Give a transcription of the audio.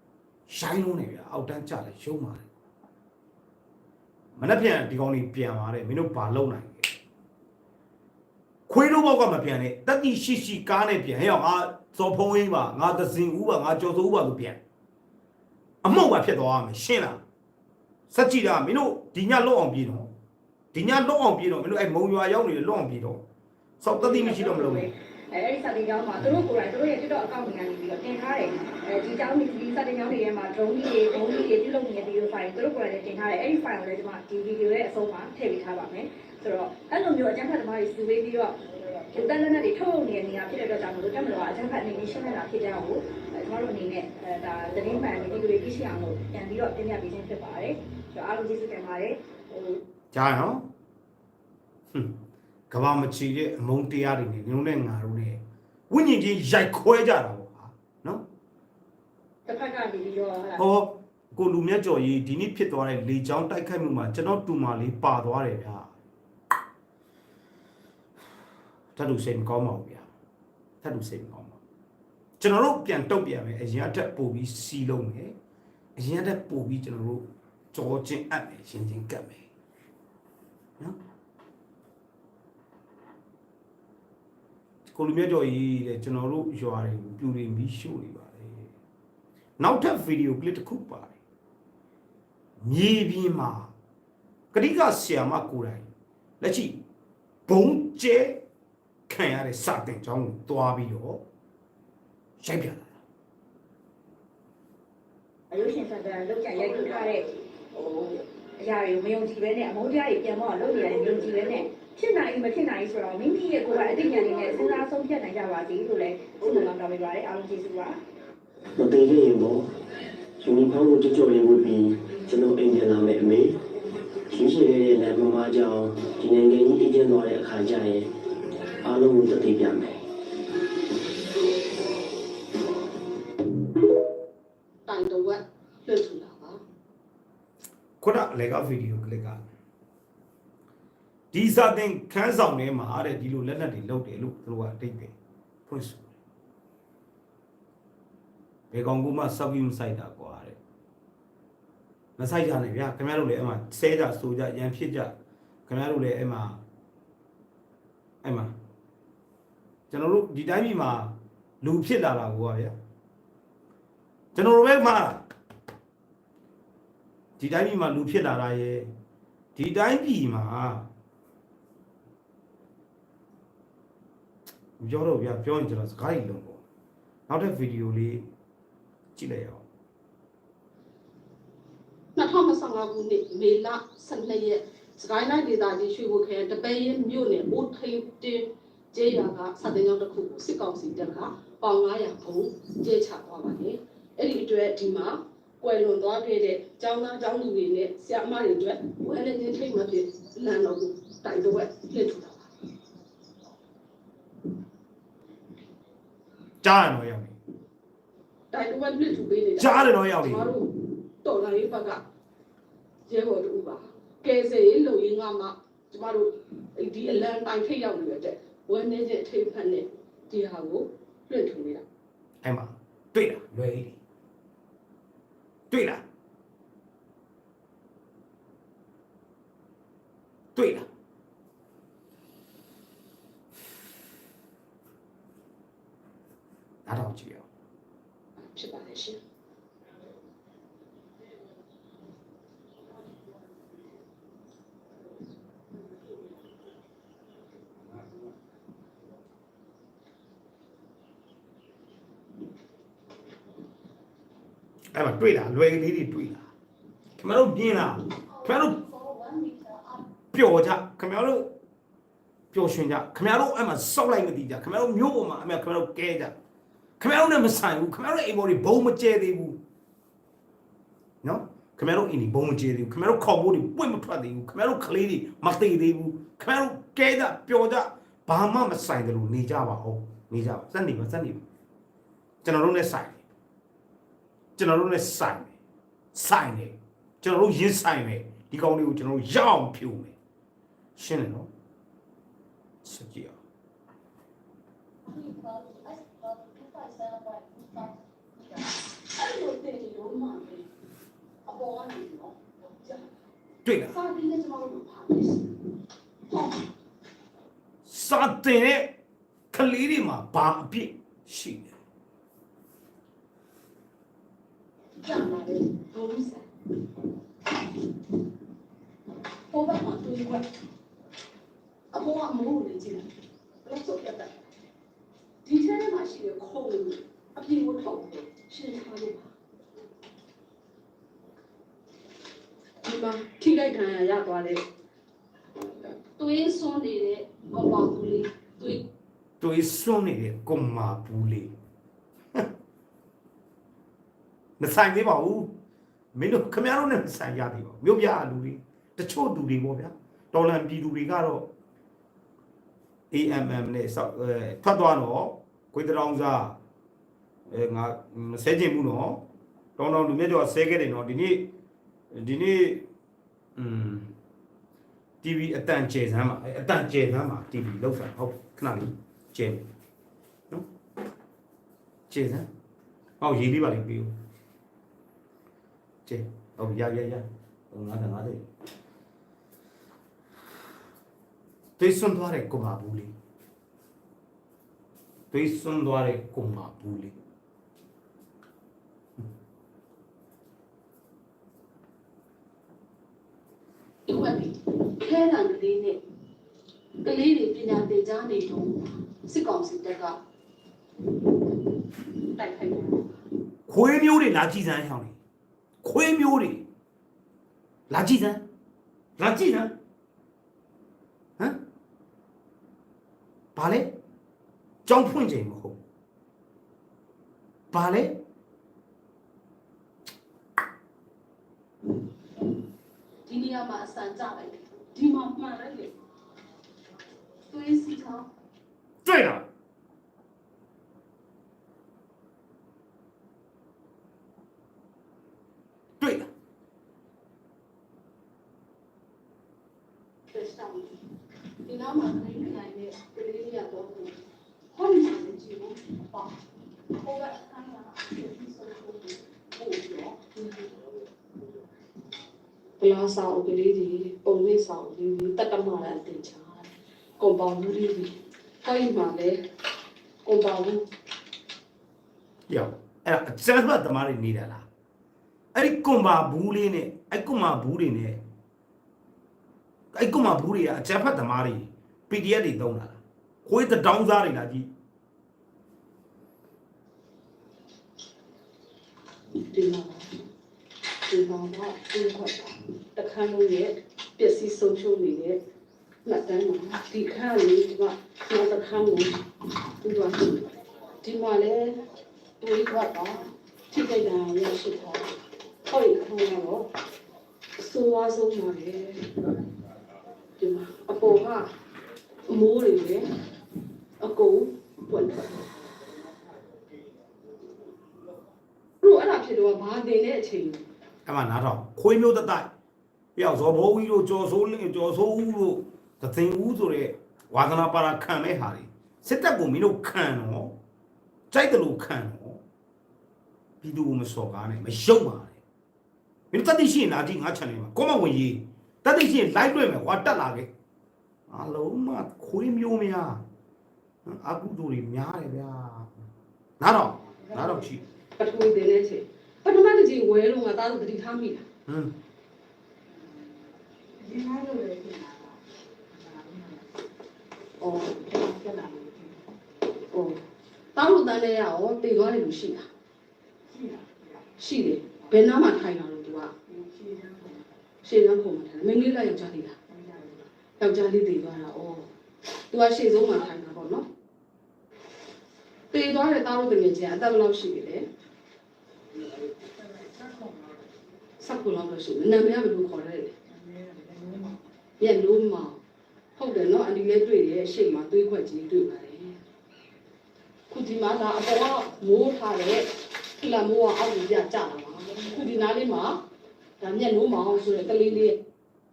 ရှိုင်းလုံးနေဗျာအောက်တန်းကြတယ်ရှုံးပါတယ် မနှက်ပြန်ဒီကောင်ကြီးပြန်သွားတယ်မင်းတို့ဘာလုပ်နိုင်လဲခွေးတို့ဘောက်ကမပြန်နဲ့တက်တိရှိရှိကားနဲ့ပြန်ဟဲ့အောင်ငါဇော်ဖုံးကြီးပါငါသစင်ဦးပါငါကြော်စိုးဦးပါလို့ပြန်အမှုတ်ပါဖြစ်သွားရမယ်ရှင်းလားစက်ကြည့်တာမင်းတို့ဒီညလွတ်အောင်ပြေးတော့ဒီညလွတ်အောင်ပြေးတော့မင်းတို့အဲ့မုံရွာရောက်နေတယ်လွတ်အောင်ပြေးတော့စောက်တတိမရှိတော့မလို့ဘူး အဲအဲ့ဒီစာတင်ကျောင်းမှာသူတို့ကိုယ်တိုင်သူတို့ရဲ့ TikTok account တွေကနေပြီးတော့တင်ထားတယ်အဲဒီကျောင်းဒီစာတင်ကျောင်းတွေထဲမှာ drone ကြီးတွေ drone ကြီးတွေပြုလုပ်နေတဲ့ video file သူတို့ကိုယ်တိုင်တင်ထားတယ်အဲ့ဒီ file ကိုလည်းဒီမှာဒီ video ရဲ့အဆုံးမှာထည့်ပေးထားပါမယ်ဆိုတော့အဲ့လိုမျိုးအကျန်းဖတ်သမားတွေစုဝေးပြီးတော့ဒီတက်လက်နဲ့တွေထုတ်နေတဲ့နေရာဖြစ်တဲ့အတွက်ကြောင့်မလို့တက်မလို့အကျန်းဖတ်အနေနဲ့ရှင်းနေတာဖြစ်ကြအောင်ကျွန်တော်တို့အနေနဲ့အဲဒါသတင်းမှန်ဗီဒီယိုတွေကြည့်ရှင်းအောင်လို့ပြန်ပြီးတော့တင်ပြပေးခြင်းဖြစ်ပါတယ်ဆိုတော့အားလုံးကျေးဇူးတင်ပါတယ်ဟိုကြားရနော်ဟွန်း ကဘာမချီတဲ့အမုန်းတရားတွေနဲ့ညုံနဲ့ငါတို့နဲ့ဝိညာဉ်ချင်းရိုက်ခွဲကြတာပေါ့ဟာနော်တစ်ဖက်ကနေပြီးတော့ဟာဟောကိုလူမြတ်ကျော်ကြီးဒီနေ့ဖြစ်သွားတဲ့လေချောင်းတိုက်ခိုက်မှုမှာကျွန်တော်တူမလေးပါသွားတယ်ဗျာတတ်လူစိတ်မကောင်းပါဘူးဗျာတတ်လူစိတ်မကောင်းပါဘူးကျွန်တော်တို့ပြန်တုတ်ပြန်မယ်အရင်အထက်ပို့ပြီးစီလုံးမယ်အရင်အထက်ပို့ပြီးကျွန်တော်တို့ကြောချင်းအပ်မယ်ရှင်ချင်းကပ်မယ်နော် ကိုလူမြတ်ကျော်ကြီးတဲ့ကျွန်တော်တို့ရွာတွေကိုပြူတွေမီးရှို့နေပါတယ်နောက်ထပ်ဗီဒီယိုကလစ်တစ်ခုပါတယ်မြေပြင်မှာကတိကဆီယာမကိုယ်တိုင်လက်ရှိဘုံကျဲခံရတဲ့စတင်ကြောင်းကိုတွားပြီးတော့ရိုက်ပြလာတာအယုရှင်စံတန်လောက်ကြရိုက်ထုတ်ထားတဲ့ဟိုအရာတွေကိုမယုံကြည်ပဲနဲ့အမုန်းတရားတွေပြန်တော့လုပ်နေရတယ်မယုံကြည်ပဲနဲ့ ဖြစ်နိုင်မဖြစ်နိုင်ဆိုတော့မိမိရဲ့ကိုယ်ကအသိဉာဏ်နဲ့စဉ်းစားဆုံးဖြတ်နိုင်ကြပါသေးလို့လည်းခုနကတောင်းပေးပါတယ်အားလုံးကျေးဇူးပါမသေးသေးရင်ပေါ့ယူနီဖောင်းကိုကြကြော်လေးဝတ်ပြီးကျွန်တော်အိမ်ပြန်လာမယ်အမေရင်းရှိရတဲ့လက်မမကြောင်ဒီနိုင်ငံကြီးအေးချမ်းသွားတဲ့အခါကျရင်အားလုံးကိုတသိပြမယ်တိုင်တဝက်လွတ်ထူတာပါခုနလေကဗီဒီယိုကလစ်က ဒီစတင်ခန်းဆောင်ထဲမှာတဲ့ဒီလိုလက်လက်တွေလုပ်တယ်လို့သူတို့ကအတိတ်ပဲဖွင့်ဆိုတယ်ဘယ်ကောင်ကမှစောက်ပြီးမဆိုင်တာကွာတဲ့မဆိုင်ကြနဲ့ဗျာခင်ဗျားတို့လည်းအဲ့မှာဆဲကြဆိုကြရန်ဖြစ်ကြခင်ဗျားတို့လည်းအဲ့မှာအဲ့မှာကျွန်တော်တို့ဒီတိုင်းပြည်မှာလူဖြစ်လာတာကိုပါဗျာကျွန်တော်တို့ပဲမှာဒီတိုင်းပြည်မှာလူဖြစ်လာတာရဲ့ဒီတိုင်းပြည်မှာ မပြောတော့ဗျာပြောရင်ကျွန်တော်စကားကြီးလုံးပေါ့နောက်ထပ်ဗီဒီယိုလေးကြည့်လိုက်အောင်2025ခုနှစ်မေလ12ရက်စကိုင်းတိုင်းဒေသကြီးရွှေဘိုခရိုင်တပည့်ရင်မြို့နယ်အိုးထိန်တင်ကျေးရွာကစတဲ့ကြောင့်တစ်ခုကိုစစ်ကောင်စီတပ်ကပေါင်900ဘုံကျေးချသွားပါတယ်အဲ့ဒီအတွက်ဒီမှာကွယ်လွန်သွားခဲ့တဲ့ကျောင်းသားကျောင်းသူတွေနဲ့ဆရာမတွေအတွက်ဝယ်လည်းချင်းထိတ်မှဖြစ်လမ်းတော်ကိုတိုင်တဝက်လွတ်ထူတာပါ ကြားရတော့ရောက်ပြီတိုင်တဝက်လွတ်ထူပေးနေတာကြားတယ်တော့ရောက်ပြီကျမတို့တော်လိုင်းဘက်ကရဲဘော်တို့ပါကဲဆယ်ရေးလုံရင်းကမှကျမတို့ဒီအလံတိုင်းထိတ်ရောက်နေတဲ့အတွက်ဝန်းနေတဲ့အထိတ်ဖက်နဲ့ဒီဟာကိုလွှင့်ထူနေတာအဲ့မှာတွေ့လားလွယ်ကြီးတွေ့လားတွေ့ လားအားတော့ကြည့်ရအောင်ဖြစ်ပါလေရှင်အဲ့မှာတွေ့လားလွယ်ကလေးတွေတွေ့လားခင်ဗျားတို့ပြင်းလားခင်ဗျားတို့ပျော်ကြခင်ဗျားတို့ပျော်ရွှင်ကြခင်ဗျားတို့အဲ့မှာစောက်လိုက်မသိကြခင်ဗျားတို့မျိုးပေါ်မှာအဲ့မှာခင်ဗျားတို့ကဲကြ ခင်ဗျားတို့နဲ့မဆိုင်ဘူးခင်ဗျားတို့အိမ်ပေါ်တွေဘုံမကျဲသေးဘူးနော်ခင်ဗျားတို့အိမ်တွေဘုံမကျဲသေးဘူးခင်ဗျားတို့ခေါက်ဘိုးတွေပွင့်မထွက်သေးဘူးခင်ဗျားတို့ကလေးတွေမသေးသေးဘူးခင်ဗျားတို့ကဲကြပျော်ကြဘာမှမဆိုင်တယ်လို့နေကြပါဦးနေကြပါစက်နေပါစက်နေပါကျွန်တော်တို့နဲ့ဆိုင်တယ်ကျွန်တော်တို့နဲ့ဆိုင်တယ်ဆိုင်တယ်ကျွန်တော်တို့ရင်းဆိုင်တယ်ဒီကောင်လေးကိုကျွန်တော်တို့ရအောင်ဖြူမယ်ရှင်းတယ်နော်စကြည့်အောင် အဲ့လိုတည်းလို့မှအပေါ်ကနေတော့ကြာတွေ့လားစာပြီးနေကျမတို့ဖားနေစီဟောစာတင်တဲ့ကလေးတွေမှာဘာအပြစ်ရှိလဲကြာလာတယ်ဘုံစံပေါ်ပါမတွေ့ကွအပေါ်ကမိုးနေကြည့်တယ်ဘယ်လိုဆိုပြတ်တယ်ဒီထဲမှာရှိတဲ့ခုံးအပြေကိုထုတ် ရှင်းထားလို့ပါဒီမှာထိခိုက်ခံရရသွားတဲ့သွေးစွန်းနေတဲ့ကော်ပါဘူးလေးသွေးတွေးစွန့်နေတဲ့ကွန်မာပူလေးမဆိုင်သေးပါဘူးမင်းတို့ခမရတို့နဲ့မဆိုင်ရသေးပါဘူးမြို့ပြလူတွေတချို့သူတွေပေါ့ဗျာတော်လန်ပြည်သူတွေကတော့ AMM နဲ့ဆောက်အဲထွက်သွားတော့ခွေးတရောင်းစား အဲငါမဆဲချင်ဘူးနော်တောင်းတောင်းလူမြတ်ကျော်ဆဲခဲ့တယ်နော်ဒီနေ့ဒီနေ့อืม TV အတန်ကျဲစမ်းပါအဲအတန်ကျဲစမ်းပါ TV လောက်စားဟုတ်ခဏလေးကျဲနော်ကျဲစမ်းဟောရေးလေးပါလိမ့်ပြီးဦးကျဲဟုတ်ရရရဟို90 90တွေးစွန်သွားတဲ့ကုမာဘူးလေးတွေးစွန်သွားတဲ့ကုမာဘူးလေး ဒီဝက်ဒီခဲတံကလေးနဲ့ကလေးတွေပညာသင်ကြားနေတော့စစ်ကောင်စီတက်ကတိုက်ခိုက်တယ်ခွေးမျိုးတွေလာကြည့်စမ်းဟောင်းလေခွေးမျိုးတွေလာကြည့်စမ်းလာကြည့်စမ်းဟမ်ဘာလဲကြောင်းဖွင့်ချိန်မဟုတ်ဘာလဲ ဒီနေရာမှာအစံကြလိုက်တယ်ဒီမှာမှန်တယ် လေသွေးစီထောင်းတွေ့လားတွေ့လားဖြစ်ဆောင်ဒီနားမှာခိုင်းခိုင်းနဲ့ကလေးလေးရတော့ဟောဒီမှာကြည့်ဖို့ပါဟိုကအခန်းမှာဒီဆိုဖို့ပို့ရောဘလာဆောင်ကလေးတွေပုံလေးဆောင်လေးတွေတတ်တမရန်တင်ချာကွန်ပေါင်းလေးတွေခိုင်းမှာလေကွန်ပေါင်းရောက်အဲ့ဒါအစမ်းမှတ်သမားတွေနေတာလားအဲ့ဒီကွန်ပါဘူးလေးနဲ့အဲ့ကွန်ပါဘူးတွေနဲ့အဲ့ကွန်ပါဘူးတွေကအစမ်းဖတ်သမားတွေ PDF တွေသုံးတာလားခွေးတတောင်းစားတွေလားကြည့်ဒီမှာဒီမှာကဒီခွက် တခါလို့ရဲ့ပျက်စီးဆုံးရှုံးနေတဲ့လက်တန်းမှာဒီခါလေးဒီမှာနောက်တစ်ခါလို့ဒီမှာဒီမှာလဲတွေးခွက်ပါထိကြိုက်တာရရှိတာဟောဒီခါကတော့ဆိုးဝါးဆုံးပါလေဒီမှာအပေါ်ကအမိုးတွေလေအကုန်ပွင့်ထွက်တို့အဲ့ဒါဖြစ်တော့ဘာတင်တဲ့အချိန်အဲ့မှာနားထောင်ခွေးမျိုးတတိုက် ရောက်ဇော်ဘိုးကြီးတို့ကြော်ဆိုးလင်းကြော်ဆိုးဦးတို့သသိန်းဦးဆိုတဲ့ဝါသနာပါရခံမဲ့ဟာတွေစစ်တပ်ကိုမင်းတို့ခံတော့ကြိုက်တယ်လို့ခံတော့ပြည်သူကိုမစော်ကားနဲ့မရှုံပါနဲ့မင်းတို့တတိရှိရင်လာကြည့်ငါ channel မှာကောမဝင်ရေးတတိရှိရင် live တွေ့မယ်ဟွာတက်လာခဲ့အလုံးမခွေးမျိုးများအကူတို့တွေများတယ်ဗျာနားတော့နားတော့ကြည့်ပထဝီတင်တဲ့အချိန်ပထမတစ်ချိန်ဝဲလုံးကတားလို့တတိထားမိတာဟ မ်။အော်ပြန်လာပြီ။အော်တားလို့တန်းလဲရအောင်တည်သွားတယ်လို့ရှိတာ။ရှိတယ်။ဘယ်နားမှာထိုင်တာလို့သူကရှေ့နားခုံမှာထိုင်တယ်။မင်းလေးကယောက်ျားလေးလား။ယောက်ျားလေးတည်သွားတာ။အော်သူကရှေ့ဆုံးမှာထိုင်တာပေါ့နော်။တည်သွားတဲ့တားလို့တကယ်ကြီးအသက်ဘယ်လောက်ရှိပြီလဲ။ဆက်ကူလောက်လို့ရှိတယ်။နာမည်ကဘယ်လိုခေါ်ရ လဲ။ရဲ့လုံးမောင်ဟုတ်တယ်နော်အန်ဒီလည်းတွေ့တယ်ရှေ့မှာတွေးခွက်ကြီးတွေ့ပါတယ်ခုဒီမှာဒါအပေါ်ကမိုးထားတဲ့ခလမိုးကအောက်ကြီးပြကြတာပါခုဒီနားလေးမှာဒါမျက်နှာမောင်ဆိုတဲ့ကလေးလေး